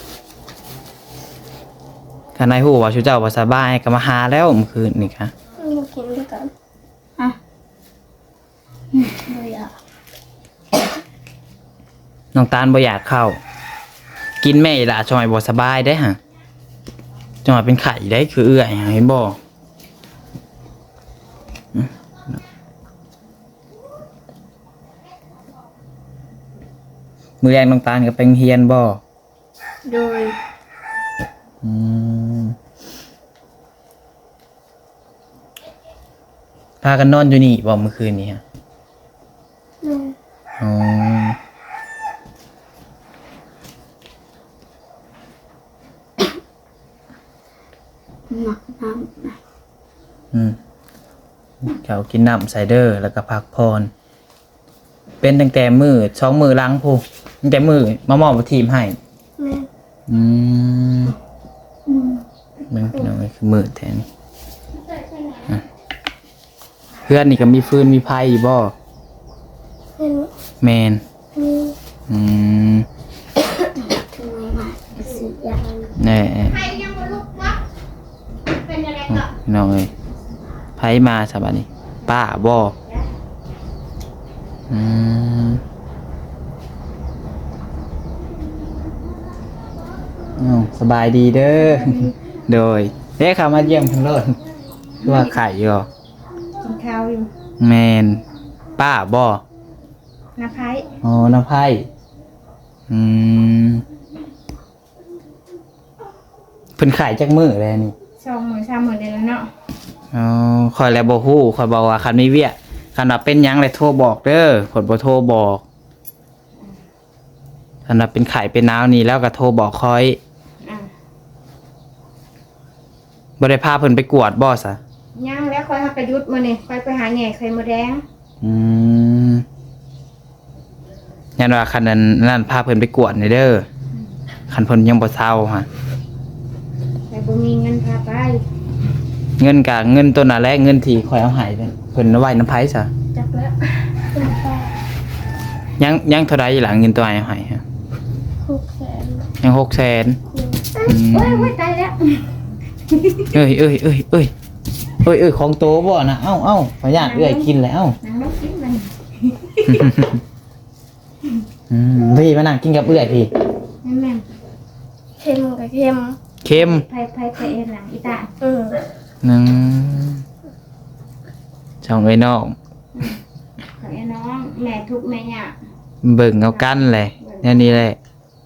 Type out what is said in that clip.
คั นนายฮู้ว่าชูเจ้าบ่สบายก็มาหาแล้วเมื่อคืนนี่ค่ะมากินด้วยกันอะอืมไม่อยากน้องตาลบ่อยากเข้า กินแม่อีหล่ะจอยบ่สบายได้ฮะจอยเป็นไข้ได้คือเอื้อยหาเห็นบ่อืมมือแรงน้องตาลก็เป็นเฮียนบ่โดยอืม พากันนอนอยู่นี่บ่เมื่อคืนนี้ฮะอืมอ๋อหนักน้ำนะอืมเขากินน้ำไซเดอร์ แล้วก็พักพร เป็นตั้งแต่มือสองมือล้างผู้ตั้งแต่มือมามอบทีมให้แม่อืมอืม มึงพี่น้องก็คือมือแทนอะเพื่อนนี่ก็มีฟืนมีไพ่บ่เห็นแมนมีอืมทำไมมาสิยาแน่ใครยังมาลุกวะเป็นอะไรอะก็พี่น้องเอ้ยไพ่มาสบายนี่ป้าบ่อืมอ้าวสบายดีเด้อ โดยเด้เขามาเยี่ยมทั้งรถคือว่าไข่อยู่ กินข้าวอยู่แมนป้าบ่น้ำไผ่อ๋อน้ำไผ่อืมเพิ่นขายจักมือเลยนี่สองหมื่นสามหมื่นเดือนแล้วเนาะอ๋อคอยแล้วบ่ฮู้คอยบอกว่าคันมีเวียคันว่าเป็นหยังเลยโทรบอกเด้อผลบ่โทรบอกคันว่าเป็นไข่เป็นน้าวนี่แล้วก็โทรบอกคอย อะ บ่ได้พาเพิ่นไปกวดบ่ซะย่างแล้วคอยหักกระยุทธ์มาเนี่ยคอยไปหาแหน่ไข่มดแดงอืมยันว่าคันนั้นนั่นพาเพิ่นไปกวดนี่เด้อคันเพิ่นยังบ่เซาฮะแต่บ่มีเงินพาไปเงินกะเงินตัวน่ะแรกเงินที่คอยเอาให้เพิ่นเพิ่นเอาไว้น้ำไผซะจักแล้วเป็นแฟนยังยังเท่าใดหลังเงินตัวไอ้เอาให้ฮะหกแสนยัง600,000อืมโอ้ยโอ้ยตายแล้ว เอ้ยเอ้ยเอ้ยเอ้ยเอ้ยเอ้ยของโตบ่นะเอ้าเอ้าขออนุญาตเอ้ยกินแล้วนางลูกชิ้นมันอืมพี่มานั่งกินกับเอื้อยพี่แม่นแม่นเค็มกับเค็มเค็มไผ่ไผ่ไผ่เอ็นหลังอีตาอืมหนึ่งช่องไอ้น้องของไอ้น้องแม่ทุกข์แม่ยากเบิ่งเอากันเลยแน่นี่แหละ